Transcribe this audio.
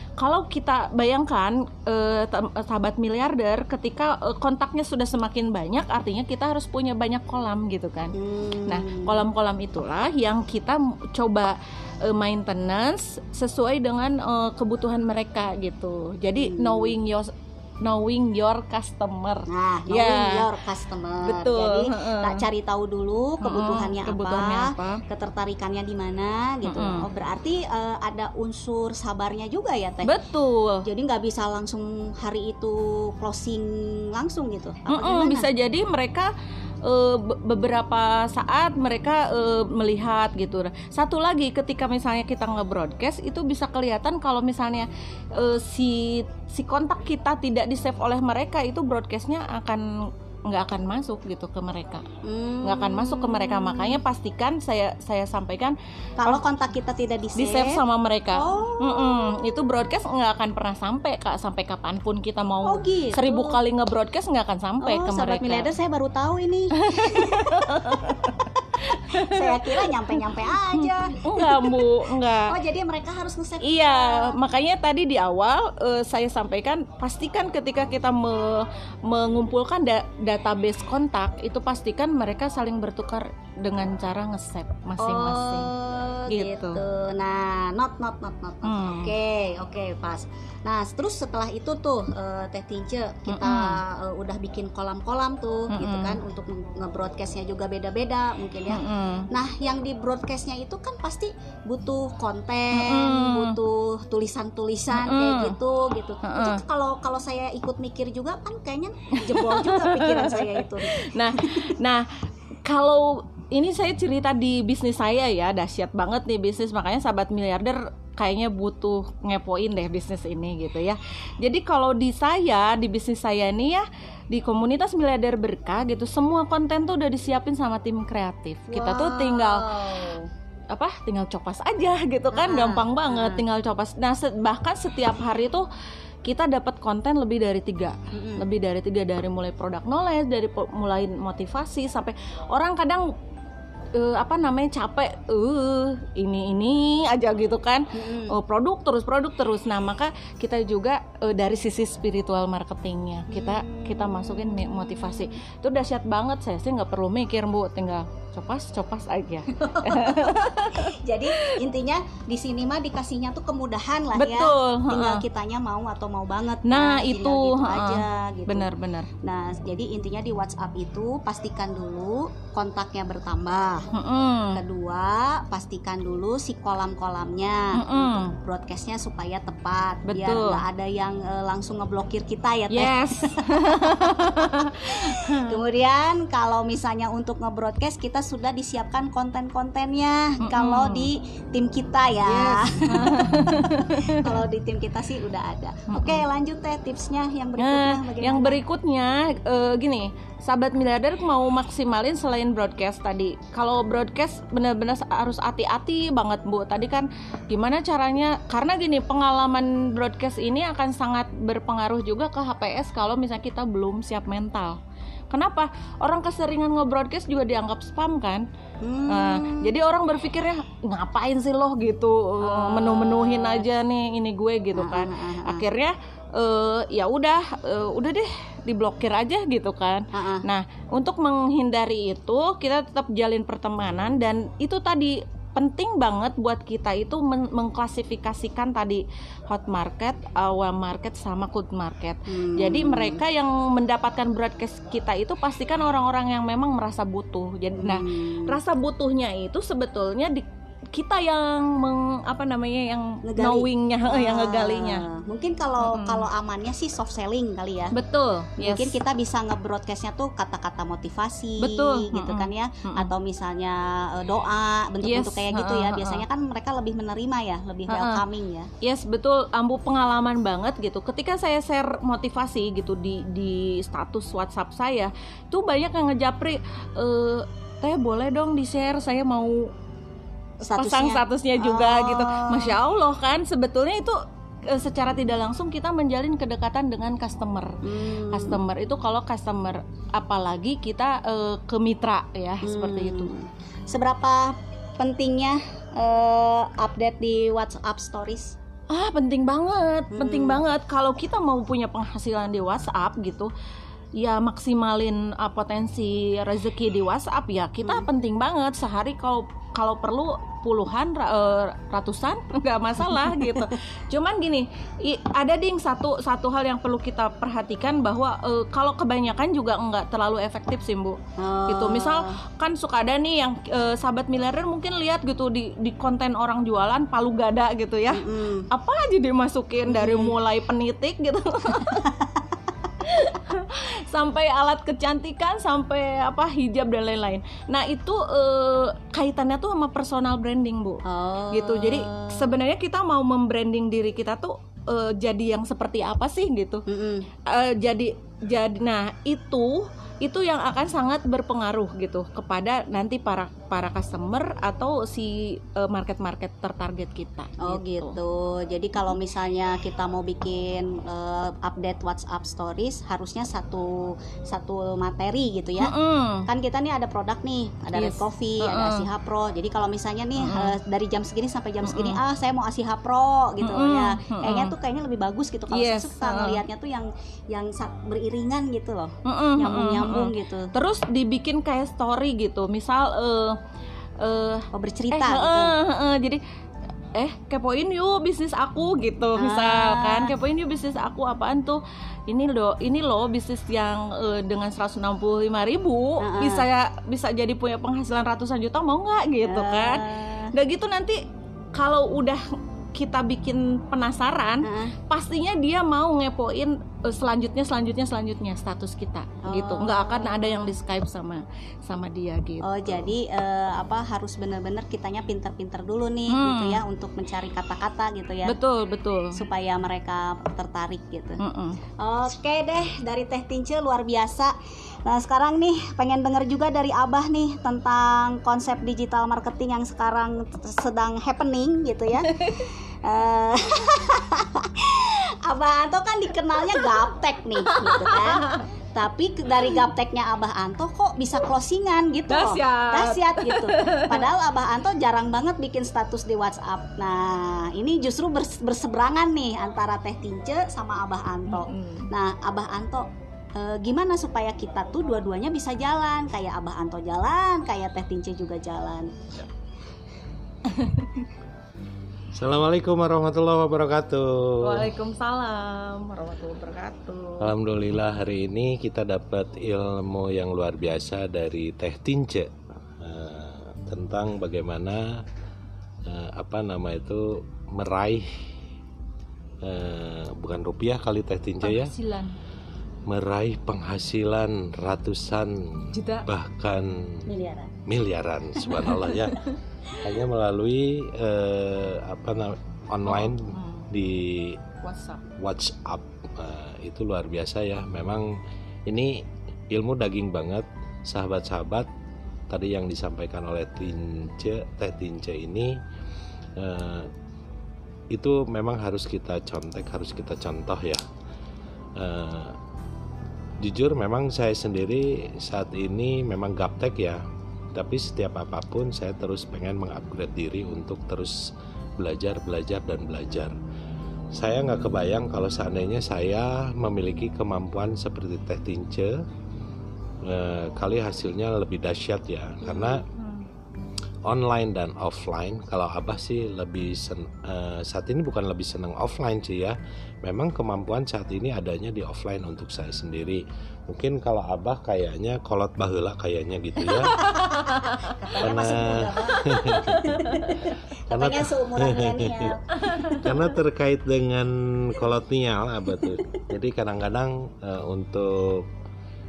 kalau kita bayangkan eh, sahabat miliarder ketika eh, kontaknya sudah semakin banyak, artinya kita harus punya banyak kolam gitu kan. Hmm. Nah, kolam-kolam itulah yang kita coba eh, maintenance sesuai dengan eh, kebutuhan mereka gitu. Jadi Hmm. knowing your knowing your customer. Nah, knowing Ya. your customer. Betul, Jadi heeh. tak cari tahu dulu kebutuhannya, Mm-mm, kebutuhannya apa, apa. ketertarikannya di mana gitu. Mm-mm. Oh, berarti eh, ada unsur sabarnya juga ya, Teh. Betul. Jadi nggak bisa langsung hari itu closing langsung gitu. Apa gimana? bisa jadi mereka be- beberapa saat mereka eh, melihat gitu. Satu lagi ketika misalnya kita nge-broadcast itu bisa kelihatan kalau misalnya eh, si si kontak kita tidak di save oleh mereka itu broadcastnya akan nggak akan masuk gitu ke mereka Hmm. nggak akan masuk ke mereka makanya pastikan saya saya sampaikan kalau kontak kita tidak di di save sama mereka Oh. Mm-mm. itu broadcast nggak akan pernah sampai kak sampai kapan pun kita mau Oh, gitu. seribu kali nge-broadcast nggak akan sampai oh, ke sahabat mereka miliarder saya baru tahu ini. saya kira nyampe-nyampe aja. Enggak, Bu, enggak. Oh, jadi mereka harus nge-save. Iya, makanya tadi di awal eh, saya sampaikan pastikan ketika kita me- mengumpulkan da- database kontak itu pastikan mereka saling bertukar dengan cara nge-save masing-masing. Oh, Gitu. gitu. Nah, not not not not. not. Hmm. Oke, oke, pas. Nah, terus setelah itu tuh eh, Teh Tince kita eh, udah bikin kolam-kolam tuh Mm-mm. gitu kan untuk nge-broadcastnya juga beda-beda mungkin ya. Mm-mm. Nah, yang di broadcastnya itu kan pasti butuh konten, Mm-mm. butuh tulisan-tulisan Mm-mm. kayak gitu gitu. Itu kalau kalau saya ikut mikir juga kan kayaknya jebol juga pikiran saya itu. Nah, nah kalau ini saya cerita di bisnis saya ya dahsyat banget nih bisnis makanya sahabat miliarder kayaknya butuh ngepoin deh bisnis ini gitu ya. Jadi kalau di saya di bisnis saya ini ya di komunitas miliarder berkah gitu semua konten tuh udah disiapin sama tim kreatif. Kita tuh tinggal apa tinggal copas aja gitu kan Ah, gampang banget ah. tinggal copas. Nah se- bahkan setiap hari tuh kita dapat konten lebih dari tiga Mm-mm. lebih dari tiga dari mulai produk knowledge dari mulai motivasi sampai orang kadang eh, apa namanya capek eh ini ini aja gitu kan Mm-mm. Oh, produk terus produk terus nah maka kita juga eh, dari sisi spiritual marketingnya kita Hmm. kita masukin motivasi itu dahsyat banget saya sih nggak perlu mikir bu tinggal copas copas aja Jadi intinya di sini mah dikasihnya tuh kemudahan lah ya. betul Tinggal heeh. kitanya mau atau mau banget. Nah, kan. itu, gitu heeh. aja gitu. benar-benar Nah, jadi intinya di WhatsApp itu pastikan dulu kontaknya bertambah. Heeh. Kedua, pastikan dulu si kolam-kolamnya untuk broadcastnya supaya tepat biar Betul. nggak ada yang eh, langsung ngeblokir kita ya teh. yes Kemudian kalau misalnya untuk ngebroadcast kita sudah disiapkan konten-kontennya Mm-mm. kalau di tim kita ya. Yes. kalau di tim kita sih udah ada. Mm-mm. Oke, lanjut teh tipsnya yang berikutnya Nah, bagaimana? yang berikutnya eh, gini, sahabat miliarder mau maksimalin selain broadcast tadi. Kalau broadcast benar-benar harus hati-hati banget bu. Tadi kan gimana caranya? Karena gini pengalaman broadcast ini akan sangat berpengaruh juga ke HPS kalau misalnya kita belum siap mental. Kenapa? Orang keseringan nge-broadcast juga dianggap spam kan? Hmm. Nah, jadi orang berpikirnya ngapain sih loh gitu, Ah. menu-menuhin aja nih ini gue gitu Ah, kan ah, akhirnya eh, ya udah eh, udah deh diblokir aja gitu kan Ah, ah. nah untuk menghindari itu kita tetap jalin pertemanan dan itu tadi penting banget buat kita itu men- mengklasifikasikan tadi hot market, awal market sama cold market. Hmm. Jadi mereka yang mendapatkan broadcast kita itu pastikan orang-orang yang memang merasa butuh. Jadi nah Hmm. rasa butuhnya itu sebetulnya di kita yang meng, apa namanya yang Ngegali. knowingnya yang Ah, ngegalinya Mungkin kalau Mm-mm. kalau amannya sih soft selling kali ya. betul Mungkin kita bisa nge-broadcastnya tuh kata-kata motivasi Betul, gitu mm-mm. kan ya Mm-mm. atau misalnya eh, doa bentuk-bentuk Yes, kayak gitu ya. Biasanya kan mereka lebih menerima ya, lebih welcoming ya. yes betul ambu pengalaman banget gitu ketika saya share motivasi gitu di di status WhatsApp saya tuh banyak yang ngejapri eh teh boleh dong di share saya mau pasang statusnya juga Oh. gitu masya allah kan sebetulnya itu eh, secara tidak langsung kita menjalin kedekatan dengan customer Hmm. customer itu kalau customer apalagi kita eh, ke mitra ya seperti Hmm. itu Seberapa pentingnya eh, update di WhatsApp Stories? ah penting banget penting Hmm. banget kalau kita mau punya penghasilan di WhatsApp gitu ya maksimalin uh, potensi rezeki di WhatsApp ya kita Hmm. penting banget sehari kalau kalau perlu puluhan eh, ratusan nggak masalah gitu. Cuman gini ada ding satu satu hal yang perlu kita perhatikan bahwa eh, kalau kebanyakan juga nggak terlalu efektif sih bu Oh. gitu. Misal kan suka ada nih yang eh, sahabat miliarder mungkin lihat gitu di di konten orang jualan palu gada gitu ya. Mm-mm. apa aja dimasukin dari mulai penitik gitu sampai alat kecantikan sampai apa hijab dan lain-lain nah itu eh, kaitannya tuh sama personal branding bu Oh. gitu jadi sebenarnya kita mau membranding diri kita tuh eh, jadi yang seperti apa sih gitu Mm-mm. Eh, jadi jadi nah itu itu yang akan sangat berpengaruh gitu kepada nanti para para customer atau si eh, market-market tertarget kita Oh gitu. Jadi kalau misalnya kita mau bikin eh, update WhatsApp Stories harusnya satu satu materi gitu ya. Mm-mm. Kan kita nih ada produk nih, ada Red Yes. Coffee, ada Mm-mm. Asiha Pro. Jadi kalau misalnya nih Mm-mm. eh, dari jam segini sampai jam segini, Mm-mm. ah saya mau Asiha Pro gitu Mm-mm. ya. Mm-mm. Kayaknya tuh kayaknya lebih bagus gitu. Kalau saya Yes, suka uh-uh. ngelihatnya tuh yang yang beriringan gitu loh, Mm-mm, nyambung-nyambung mm-mm. gitu. Terus dibikin kayak story gitu, misal eh eh Oh eh bercerita eh, gitu. eh, eh, jadi eh kepoin yuk bisnis aku gitu misalkan Ah. kepoin yuk bisnis aku apaan tuh ini loh ini loh bisnis yang eh, dengan 165.000 ribu Ah, ah. bisa bisa jadi punya penghasilan ratusan juta mau nggak gitu kan Eh, udah gitu nanti kalau udah kita bikin penasaran eh, pastinya dia mau ngepoin selanjutnya selanjutnya selanjutnya status kita gitu Oh. nggak akan ada yang di Skype sama sama dia gitu Oh jadi eh, apa harus benar-benar kitanya pinter-pinter dulu nih Hmm. gitu ya untuk mencari kata-kata gitu ya betul betul supaya mereka tertarik gitu. Mm-mm. Oke deh dari Teh Tince luar biasa. Nah sekarang nih pengen denger juga dari Abah nih tentang konsep digital marketing yang sekarang sedang happening gitu ya. Eh, Abah Anto kan dikenalnya gaptek nih gitu kan. Tapi dari gapteknya Abah Anto kok bisa closingan gitu loh. Dahsyat. Dahsyat gitu. Padahal Abah Anto jarang banget bikin status di WhatsApp. Nah, ini justru bers- berseberangan nih antara Teh Tince sama Abah Anto. Nah, Abah Anto, eh, gimana supaya kita tuh dua-duanya bisa jalan? Kayak Abah Anto jalan, kayak Teh Tince juga jalan. Assalamualaikum warahmatullahi wabarakatuh. Waalaikumsalam warahmatullahi wabarakatuh. Alhamdulillah hari ini kita dapat ilmu yang luar biasa dari Teh Tince eh, tentang bagaimana eh, apa nama itu meraih eh, bukan rupiah kali Teh Tince ya, Penghasilan meraih penghasilan ratusan juta. bahkan Miliaran. miliaran subhanallah ya hanya melalui eh, apa namanya online Hmm. di WhatsApp. WhatsApp. Eh, itu luar biasa ya. Memang ini ilmu daging banget. Sahabat-sahabat tadi yang disampaikan oleh Tince Teh Tince ini eh, itu memang harus kita contek harus kita contoh ya. Eh, jujur memang saya sendiri saat ini memang gaptek ya tapi setiap apa pun saya terus pengen mengupgrade diri untuk terus belajar belajar dan belajar. Saya nggak kebayang kalau seandainya saya memiliki kemampuan seperti Teh Tince eh, kali hasilnya lebih dahsyat ya. Karena online dan offline kalau abah sih lebih sen- eh, saat ini bukan lebih senang offline sih ya. Memang kemampuan saat ini adanya di offline untuk saya sendiri mungkin kalau abah kayaknya kolot bahula kayaknya gitu ya. Karena karena milenial. karena terkait dengan kolonial abah tuh. Jadi kadang-kadang eh, untuk